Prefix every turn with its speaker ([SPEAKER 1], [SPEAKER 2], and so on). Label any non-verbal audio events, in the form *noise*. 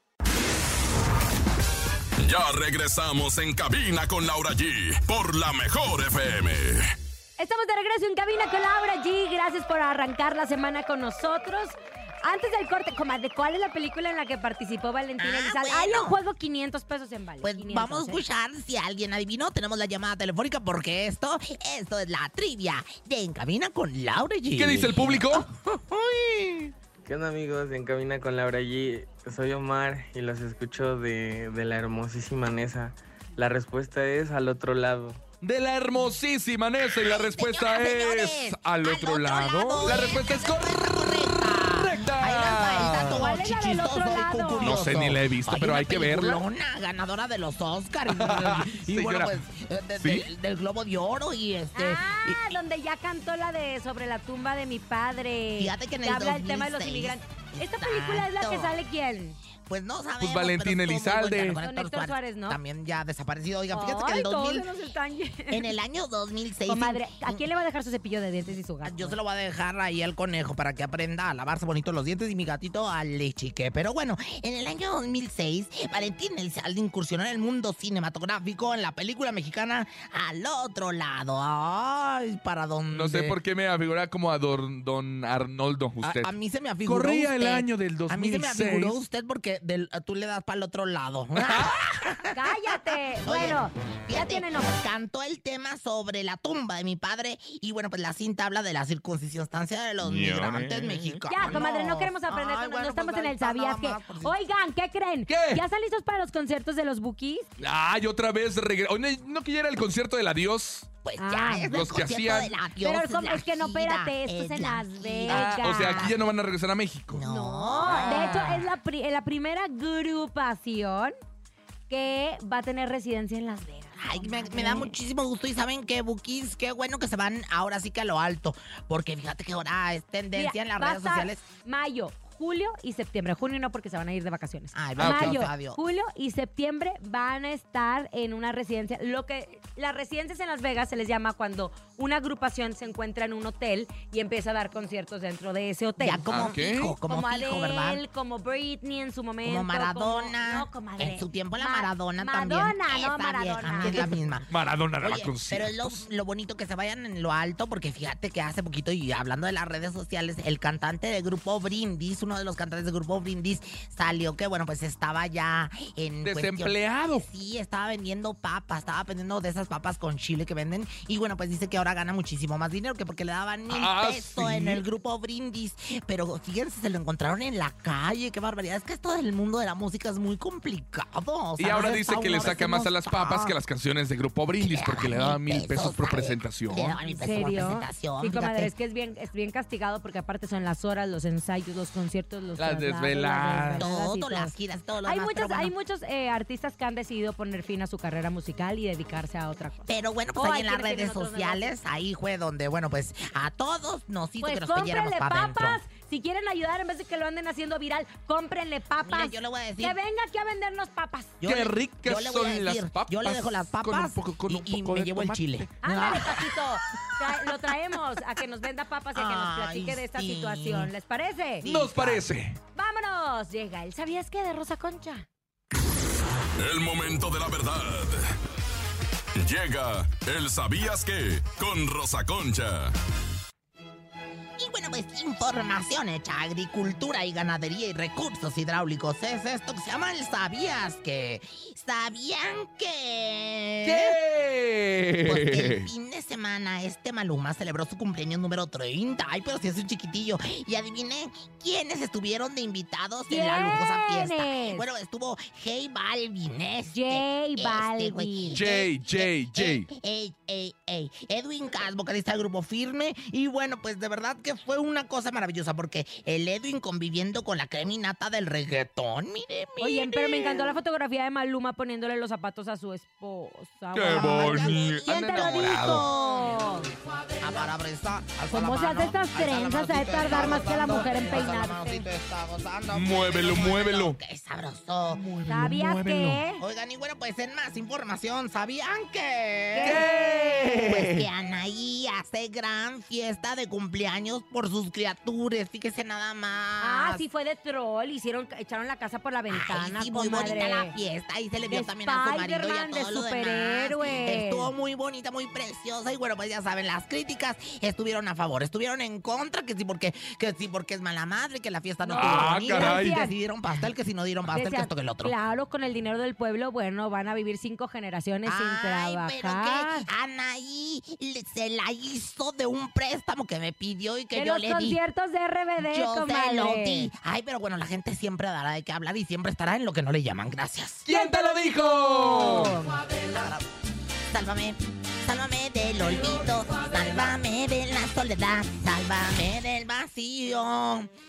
[SPEAKER 1] Ya regresamos en cabina con Laura G por la mejor FM.
[SPEAKER 2] Estamos de regreso en cabina con Laura G. Gracias por arrancar la semana con nosotros. Antes del corte, comadre, ¿cuál es la película en la que participó Valentín
[SPEAKER 3] Ah,
[SPEAKER 2] Elizalde?
[SPEAKER 3] bueno.
[SPEAKER 2] Hay un juego 500 pesos en vale.
[SPEAKER 3] Pues
[SPEAKER 2] 500,
[SPEAKER 3] vamos a
[SPEAKER 2] ¿eh?
[SPEAKER 3] escuchar si alguien adivinó. Tenemos la llamada telefónica porque esto, esto es la trivia de Encamina con Laura G.
[SPEAKER 4] ¿Qué dice el público?
[SPEAKER 5] ¿Qué onda amigos? En Cabina con Laura G. Soy Omar y los escucho de, de la hermosísima Nesa. La respuesta es al otro lado.
[SPEAKER 4] De la hermosísima Nessa y la respuesta
[SPEAKER 3] Señoras,
[SPEAKER 4] es
[SPEAKER 3] señores,
[SPEAKER 4] al otro, lado. La respuesta es correcta.
[SPEAKER 3] Ahí nos va el dato
[SPEAKER 2] ¿Cuál es la del
[SPEAKER 3] chichistoso
[SPEAKER 2] otro
[SPEAKER 3] y
[SPEAKER 2] lado?
[SPEAKER 3] cucurioso.
[SPEAKER 4] No sé, ni la he visto, pero
[SPEAKER 3] una
[SPEAKER 4] hay que verla.
[SPEAKER 3] peliculona ganadora de los Oscars.
[SPEAKER 4] *laughs*
[SPEAKER 3] y bueno,
[SPEAKER 4] Señora.
[SPEAKER 3] pues, eh, de-
[SPEAKER 4] ¿Sí?
[SPEAKER 3] del- del Globo de Oro y este... y-
[SPEAKER 2] Ah, donde ya cantó la de Sobre la tumba de mi padre.
[SPEAKER 3] Fíjate que en el
[SPEAKER 2] habla del tema de los
[SPEAKER 3] 2006.
[SPEAKER 2] inmigrantes. ¿Esta
[SPEAKER 3] Exacto.
[SPEAKER 2] película es la que sale quién?
[SPEAKER 3] Pues no sabemos.
[SPEAKER 4] Valentín
[SPEAKER 3] pero estuvo muy
[SPEAKER 4] Elizalde.
[SPEAKER 3] buena,
[SPEAKER 2] Con Héctor Suárez, ¿no?
[SPEAKER 3] También ya desaparecido. Oiga, fíjate que el
[SPEAKER 2] Ay, todos
[SPEAKER 3] 2000...
[SPEAKER 2] se nos están yendo.
[SPEAKER 3] En el año 2006...
[SPEAKER 2] Comadre,
[SPEAKER 3] en-
[SPEAKER 2] ¿a quién le va a dejar su cepillo de dientes y su gato?
[SPEAKER 3] Yo se lo voy a dejar ahí al conejo para que aprenda a lavarse bonito los dientes y mi gatito al lechique. Pero bueno, en el año 2006, Valentín Elizalde incursionó en el mundo cinematográfico en la película mexicana Al Otro Lado. Ay, para dónde.
[SPEAKER 4] No sé por qué me afigura como a don, don Arnoldo usted.
[SPEAKER 3] A, a mí se me afiguró
[SPEAKER 4] Corría el
[SPEAKER 3] usted.
[SPEAKER 4] año del
[SPEAKER 3] A mí se me
[SPEAKER 4] 2006.
[SPEAKER 3] afiguró usted porque del- tú le das para el otro
[SPEAKER 4] *laughs*
[SPEAKER 3] lado. Ah,
[SPEAKER 2] ¡Cállate!
[SPEAKER 3] *laughs* Oye,
[SPEAKER 2] bueno, ya
[SPEAKER 3] fíjate,
[SPEAKER 2] tienen ojos.
[SPEAKER 3] Cantó el tema sobre la tumba de mi padre y bueno, pues la cinta habla de la circuncisiostancia de los
[SPEAKER 4] Ñore.
[SPEAKER 3] migrantes mexicanos.
[SPEAKER 2] Ya, comadre, no queremos aprender,
[SPEAKER 3] Ay,
[SPEAKER 2] no,
[SPEAKER 3] bueno,
[SPEAKER 2] no estamos
[SPEAKER 3] pues
[SPEAKER 2] en
[SPEAKER 3] ahí
[SPEAKER 2] el
[SPEAKER 3] está nada
[SPEAKER 2] sabías que.
[SPEAKER 3] más, pues, por si-
[SPEAKER 2] Oigan, ¿qué creen?
[SPEAKER 4] ¿Qué?
[SPEAKER 2] ¿Ya están listos para los conciertos de los Bookies?
[SPEAKER 4] Ay, otra vez regresó. ¿No que ya era el concierto del adiós?
[SPEAKER 3] Pues
[SPEAKER 2] Ah,
[SPEAKER 3] ya, es
[SPEAKER 4] los
[SPEAKER 3] los
[SPEAKER 4] que
[SPEAKER 3] que
[SPEAKER 4] hacían-
[SPEAKER 2] Pero ¿cómo? es que no, espérate, esto es en Las Vegas.
[SPEAKER 4] Ah, o sea, aquí ya no van a regresar a México.
[SPEAKER 3] No.
[SPEAKER 2] De hecho, es la, pri- la primera agrupación que va a tener residencia en Las Vegas.
[SPEAKER 3] Ay, me,
[SPEAKER 2] comadre.
[SPEAKER 3] me da muchísimo gusto y saben que Bookies, qué bueno que se van ahora sí que a lo alto, porque fíjate que ahora es
[SPEAKER 2] Mira,
[SPEAKER 3] tendencia en las
[SPEAKER 2] va a
[SPEAKER 3] redes
[SPEAKER 2] estar
[SPEAKER 3] sociales.
[SPEAKER 2] Mayo, julio y septiembre. Junio no, porque se van a ir de vacaciones.
[SPEAKER 3] Ay,
[SPEAKER 4] Ah, ok.
[SPEAKER 2] Mayo,
[SPEAKER 3] adiós.
[SPEAKER 2] julio y septiembre van a estar en una residencia. Lo que las residencias en Las Vegas se les llama cuando una agrupación se encuentra en un hotel y empieza a dar conciertos dentro de ese hotel.
[SPEAKER 3] Ya como
[SPEAKER 4] Ah, ok.
[SPEAKER 3] fijo, como,
[SPEAKER 2] como
[SPEAKER 3] fijo,
[SPEAKER 2] Adele,
[SPEAKER 3] ¿verdad?
[SPEAKER 2] como Britney en su momento.
[SPEAKER 3] Como Maradona.
[SPEAKER 2] no, comadre.
[SPEAKER 3] En su tiempo la
[SPEAKER 2] Ma-
[SPEAKER 3] Maradona también.
[SPEAKER 2] Maradona,
[SPEAKER 3] Esa
[SPEAKER 2] no
[SPEAKER 3] vieja,
[SPEAKER 2] Maradona.
[SPEAKER 3] que es la misma.
[SPEAKER 4] *laughs* Maradona daba
[SPEAKER 3] Oye, pero es lo,
[SPEAKER 4] conciertos.
[SPEAKER 3] lo bonito que se vayan en lo alto, porque fíjate que hace poquito, y hablando de las redes sociales, el cantante del grupo Brindis, un uno de los cantantes del grupo Brindis salió que, bueno, pues estaba ya en. cuestión-
[SPEAKER 4] Desempleado.
[SPEAKER 3] Sí, estaba vendiendo papas, estaba vendiendo de esas papas con chile que venden. Y bueno, pues dice que ahora gana muchísimo más dinero que porque le daban mil
[SPEAKER 4] Ah,
[SPEAKER 3] pesos
[SPEAKER 4] ¿sí?
[SPEAKER 3] en el grupo Brindis. Pero fíjense, se lo encontraron en la calle. Qué barbaridad. Es que esto del mundo de la música es muy complicado. O sea,
[SPEAKER 4] y
[SPEAKER 3] no
[SPEAKER 4] ahora
[SPEAKER 3] se
[SPEAKER 4] dice
[SPEAKER 3] está
[SPEAKER 4] que le
[SPEAKER 3] uno
[SPEAKER 4] saca
[SPEAKER 3] veces
[SPEAKER 4] más
[SPEAKER 3] no
[SPEAKER 4] a las
[SPEAKER 3] está.
[SPEAKER 4] papas que a las canciones de Grupo Brindis porque le daba mil pesos por presentación.
[SPEAKER 3] Le daban mil
[SPEAKER 2] ¿En
[SPEAKER 3] pesos por
[SPEAKER 2] serio?
[SPEAKER 3] presentación,
[SPEAKER 2] Sí, comadre,
[SPEAKER 3] fíjate.
[SPEAKER 2] es que es bien, es bien castigado porque aparte son las horas, los ensayos, los conciertos, los
[SPEAKER 4] Las
[SPEAKER 2] traslados,
[SPEAKER 4] desveladas.
[SPEAKER 2] las desveladas y
[SPEAKER 3] Todo, las giras, todo lo
[SPEAKER 2] Hay,
[SPEAKER 3] demás,
[SPEAKER 2] muchas,
[SPEAKER 3] pero
[SPEAKER 2] hay
[SPEAKER 3] bueno.
[SPEAKER 2] muchos eh, artistas que han decidido poner fin a su carrera musical y dedicarse a otra cosa.
[SPEAKER 3] Pero bueno, pues
[SPEAKER 2] O
[SPEAKER 3] ahí
[SPEAKER 2] Oh, hay
[SPEAKER 3] en las
[SPEAKER 2] quienes
[SPEAKER 3] redes
[SPEAKER 2] tienen otros
[SPEAKER 3] sociales,
[SPEAKER 2] negocios.
[SPEAKER 3] ahí fue donde, bueno, pues a todos nos hizo que
[SPEAKER 2] Pues
[SPEAKER 3] nos pilláramos
[SPEAKER 2] cómprenle
[SPEAKER 3] para adentro.
[SPEAKER 2] papas. Si quieren ayudar en vez de que lo anden haciendo viral, cómprenle papas.
[SPEAKER 3] Mira, yo le voy a decir-
[SPEAKER 2] Que venga aquí a vendernos papas.
[SPEAKER 3] Yo
[SPEAKER 4] Qué
[SPEAKER 3] le-
[SPEAKER 4] ricas
[SPEAKER 3] yo le voy a
[SPEAKER 4] son las papas
[SPEAKER 3] Yo le dejo las
[SPEAKER 4] con un
[SPEAKER 3] papas
[SPEAKER 4] poco- con
[SPEAKER 3] y-
[SPEAKER 4] un
[SPEAKER 3] y,
[SPEAKER 4] poco
[SPEAKER 3] me
[SPEAKER 4] de
[SPEAKER 3] llevo el
[SPEAKER 4] tomate.
[SPEAKER 3] chile.
[SPEAKER 2] Ándale, Paquito. Trae- Lo traemos a que nos venda papas y a que nos
[SPEAKER 3] Ay,
[SPEAKER 2] platique de esta
[SPEAKER 3] sí.
[SPEAKER 2] situación. ¿Les parece?
[SPEAKER 4] Nos parece.
[SPEAKER 2] ¡Vámonos! Llega el ¿Sabías qué? de Rosa Concha.
[SPEAKER 1] El momento de la verdad. Llega el sabías que con Rosa Concha.
[SPEAKER 3] Y bueno, pues información hecha a agricultura y ganadería y recursos hidráulicos. Es esto que se llama el ¿Sabías que? ¿Sabían que? ¿Eh? Pues que
[SPEAKER 4] ¿Qué?
[SPEAKER 3] el fin de semana este Maluma celebró su cumpleaños número 30. Ay, pero si es un chiquitillo. Y adiviné quiénes estuvieron de invitados en la lujosa fiesta.
[SPEAKER 2] ¿Quiénes?
[SPEAKER 3] Bueno, estuvo Hey Balvin, este,
[SPEAKER 2] J
[SPEAKER 3] este güey.
[SPEAKER 2] Balvin.
[SPEAKER 4] J,
[SPEAKER 3] Ey,
[SPEAKER 4] J,
[SPEAKER 3] ey,
[SPEAKER 4] J.
[SPEAKER 3] ey, ey, ey, ey. Edwin Cas, vocalista del grupo Firme. Y bueno, pues de verdad que fue una cosa maravillosa porque el Edwin conviviendo con la creminata del reggaetón. Mire, mire.
[SPEAKER 2] Oye, pero me encantó la fotografía de Maluma poniéndole los zapatos a su esposa.
[SPEAKER 3] Ah,
[SPEAKER 4] Qué
[SPEAKER 2] Guau.
[SPEAKER 4] bonito.
[SPEAKER 2] ¿Quién te lo
[SPEAKER 3] enamorado.
[SPEAKER 2] dijo?
[SPEAKER 3] A para prestar, alza
[SPEAKER 2] ¿Cómo
[SPEAKER 3] la
[SPEAKER 2] se hace
[SPEAKER 3] mano,
[SPEAKER 2] estas
[SPEAKER 3] alza la
[SPEAKER 2] trenzas?
[SPEAKER 3] mano si
[SPEAKER 2] Ha de
[SPEAKER 3] te
[SPEAKER 2] tardar
[SPEAKER 3] está
[SPEAKER 2] más que la
[SPEAKER 3] gozando,
[SPEAKER 2] mujer en
[SPEAKER 3] alza la mano
[SPEAKER 2] peinarse.
[SPEAKER 3] si te está gozando,
[SPEAKER 4] Muévelo, muévelo.
[SPEAKER 3] Qué sabroso.
[SPEAKER 2] ¿Sabías qué?
[SPEAKER 3] Oigan, y bueno, pues en más información, ¿sabían que? Pues que
[SPEAKER 4] ¿Qué?
[SPEAKER 3] Anaí hace gran fiesta de cumpleaños por sus criaturas, fíjese nada más.
[SPEAKER 2] Ah, sí, fue de troll. Hicieron, echaron la casa por la
[SPEAKER 3] Ay,
[SPEAKER 2] ventana,
[SPEAKER 3] sí, muy
[SPEAKER 2] comadre.
[SPEAKER 3] bonita la fiesta y se le vio
[SPEAKER 2] De
[SPEAKER 3] también a su marido y a
[SPEAKER 2] Spider-Man, de
[SPEAKER 3] todo lo demás.
[SPEAKER 2] superhéroes.
[SPEAKER 3] Estuvo muy bonita, muy preciosa y bueno, pues ya saben, las críticas estuvieron a favor, estuvieron en contra, que sí porque que sí porque es mala madre, que la fiesta no
[SPEAKER 4] No.
[SPEAKER 3] estuvo
[SPEAKER 4] Ah,
[SPEAKER 3] bonita,
[SPEAKER 4] caray.
[SPEAKER 3] que si dieron pastel, que si no dieron pastel, que
[SPEAKER 2] Decían,
[SPEAKER 3] esto que el otro.
[SPEAKER 2] Claro, con el dinero del pueblo, bueno, van a vivir cinco generaciones sin trabajar.
[SPEAKER 3] pero que Anaí le- se la hizo de un préstamo que me pidió y que
[SPEAKER 2] de
[SPEAKER 3] yo
[SPEAKER 2] los
[SPEAKER 3] le di.
[SPEAKER 2] conciertos de RBD,
[SPEAKER 3] Yo
[SPEAKER 2] comadre.
[SPEAKER 3] se lo di. Ay, pero bueno, la gente siempre dará de qué hablar y siempre estará en lo que no le llaman. Gracias.
[SPEAKER 4] ¿Quién te lo dijo?
[SPEAKER 3] Sálvame, sálvame del olvido, sálvame de la soledad, sálvame del vacío.